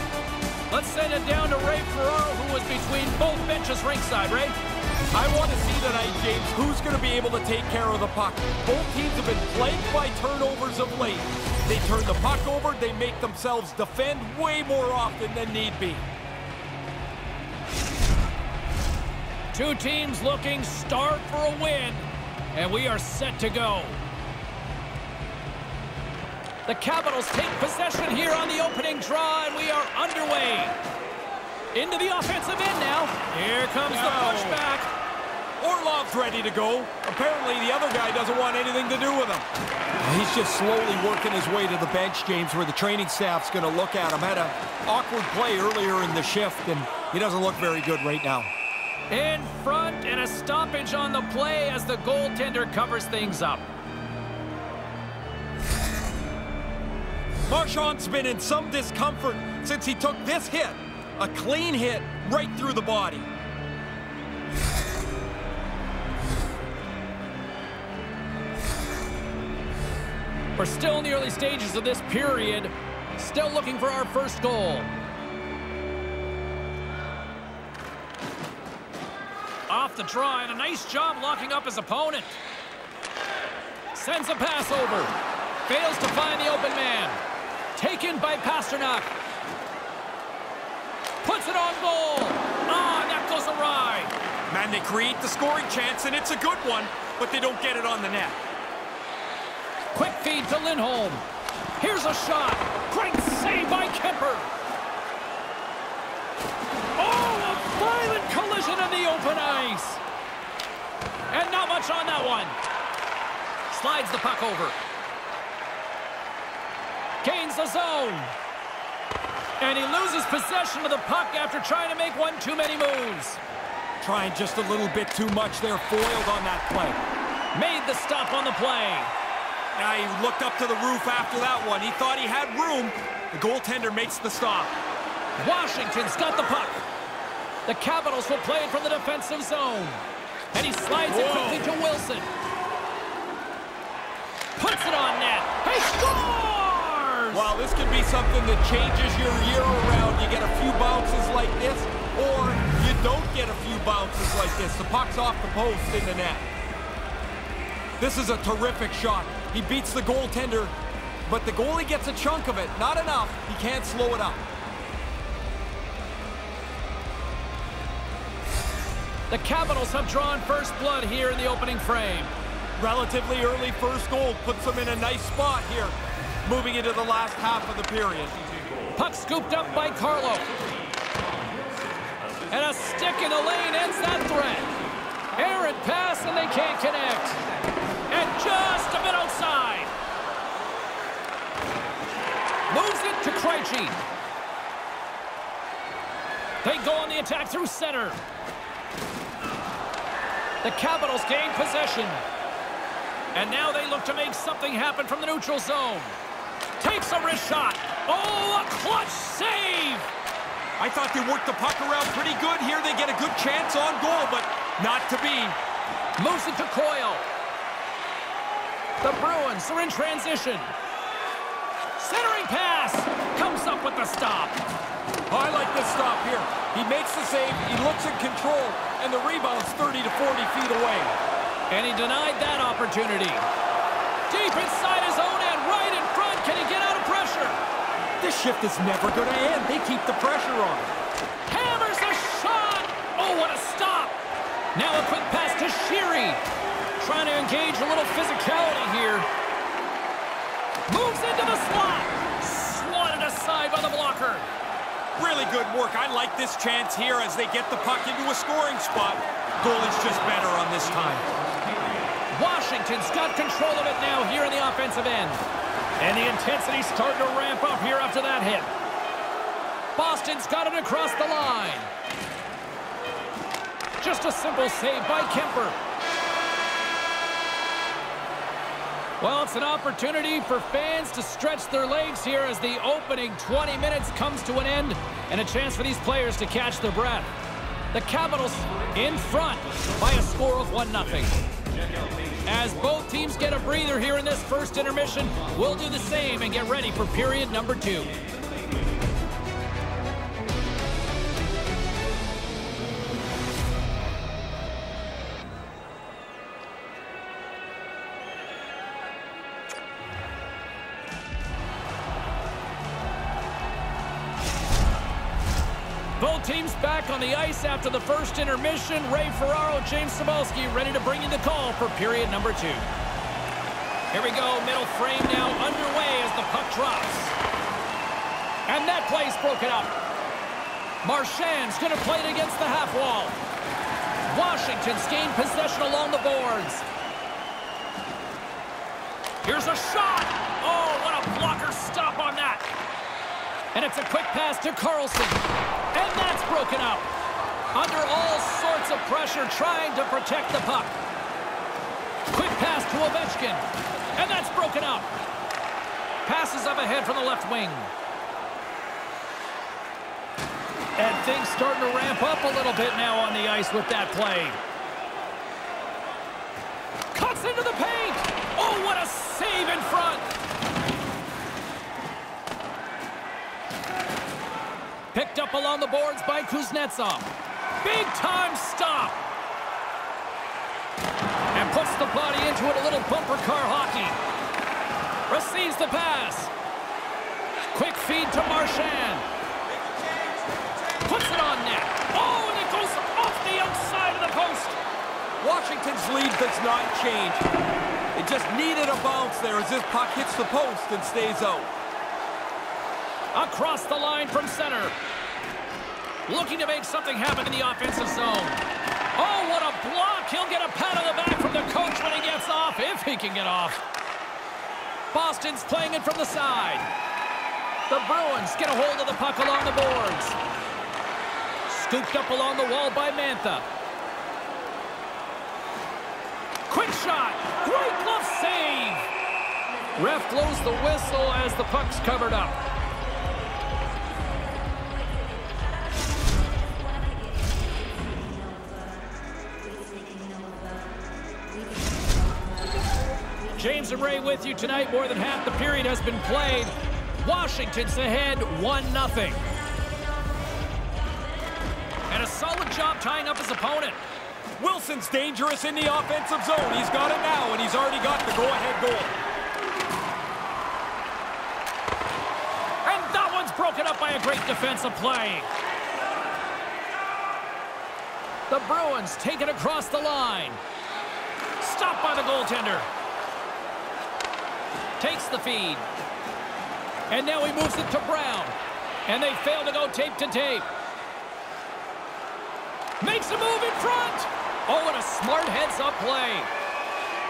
Let's send it down to Ray Ferraro, who was between both benches ringside. Ray? I want to see tonight, James, who's going to be able to take care of the puck. Both teams have been plagued by turnovers of late. They turn the puck over, they make themselves defend way more often than need be. Two teams looking starved for a win, and we are set to go. The Capitals take possession here on the opening draw, and we are underway. Into the offensive end now. Here comes no. the pushback. Orlov's ready to go. Apparently, the other guy doesn't want anything to do with him. He's just slowly working his way to the bench, James, where the training staff's going to look at him. Had an awkward play earlier in the shift, and he doesn't look very good right now. In front, and a stoppage on the play as the goaltender covers things up. Marchand's been in some discomfort since he took this hit. A clean hit right through the body. We're still in the early stages of this period. Still looking for our first goal. Off the draw, and a nice job locking up his opponent. Sends a pass over. Fails to find the open man. Taken by Pastrnak. Puts it on goal. Ah, that goes awry. Man, they create the scoring chance, and it's a good one, but they don't get it on the net. Quick feed to Lindholm. Here's a shot. Great save by Kuemper. Oh, a violent collision in the open ice. And not much on that one. Slides the puck over gains the zone. And he loses possession of the puck after trying to make one too many moves. Trying just a little bit too much there, foiled on that play. Made the stop on the play. Now he looked up to the roof after that one. He thought he had room. The goaltender makes the stop. Washington's got the puck. The Capitals will play it from the defensive zone. And he slides Whoa. it quickly to Wilson. Puts it on net. He scores! Well, this could be something that changes your year around. You get a few bounces like this, or you don't get a few bounces like this. The puck's off the post in the net. This is a terrific shot. He beats the goaltender, but the goalie gets a chunk of it. Not enough. He can't slow it up. The Capitals have drawn first blood here in the opening frame. Relatively early first goal puts them in a nice spot here moving into the last half of the period. Puck scooped up by Carlo. And a stick in the lane ends that threat. Errant pass and they can't connect. And just a bit outside. Moves it to Krejci. They go on the attack through center. The Capitals gain possession. And now they look to make something happen from the neutral zone. Takes a wrist shot. Oh, a clutch save! I thought they worked the puck around pretty good here. They get a good chance on goal, but not to be. Moves it to Coyle. The Bruins are in transition. Centering pass. Comes up with the stop. Oh, I like this stop here. He makes the save, he looks in control, and the rebound's 30 to 40 feet away. And he denied that opportunity. Deep inside his own end, right in front. Can he get out of pressure? this shift is never going to end. They keep the pressure on. Hammers a shot! Oh, what a stop! Now a quick pass to Sheary. Trying to engage a little physicality here. Moves into the slot. Swatted aside by the blocker. Really good work. I like this chance here as they get the puck into a scoring spot. Goalie's just better on this time. Washington's got control of it now here in the offensive end. And the intensity's starting to ramp up here after that hit. Boston's got it across the line. Just a simple save by Kuemper. Well, it's an opportunity for fans to stretch their legs here as the opening 20 minutes comes to an end and a chance for these players to catch their breath. The Capitals in front by a score of 1-0. As both teams get a breather here in this first intermission, we'll do the same and get ready for period number two. On the ice after the first intermission. Ray Ferraro, James Cybulski ready to bring you the call for period number two. Here we go, middle frame now underway as the puck drops. And that play's broken up. Marchand's going to play it against the half wall. Washington's gained possession along the boards. Here's a shot. Oh, what a blocker stop on that. And it's a quick pass to Carlson. And that's broken out. Under all sorts of pressure trying to protect the puck. Quick pass to Ovechkin. And that's broken out. Passes up ahead from the left wing. And things starting to ramp up a little bit now on the ice with that play. Cuts into the paint. Oh, what a save in front. Picked up along the boards by Kuznetsov. Big time stop. And puts the body into it, a little bumper car hockey. Receives the pass. Quick feed to Marchand. Puts it on net. Oh, and it goes off the outside of the post. Washington's lead does not change. It just needed a bounce there as this puck hits the post and stays out. Across the line from center. Looking to make something happen in the offensive zone. Oh, what a block. He'll get a pat on the back from the coach when he gets off, if he can get off. Boston's playing it from the side. The Bruins get a hold of the puck along the boards. Scooped up along the wall by Mantha. Quick shot. Great glove save. Ref blows the whistle as the puck's covered up. James and Ray with you tonight. More than half the period has been played. Washington's ahead 1-0. And a solid job tying up his opponent. Wilson's dangerous in the offensive zone. He's got it now, and he's already got the go-ahead goal. And that one's broken up by a great defensive play. The Bruins take it across the line. Stopped by the goaltender. Takes the feed. And now he moves it to Brown. And they fail to go tape to tape. Makes a move in front. Oh, what a smart heads-up play.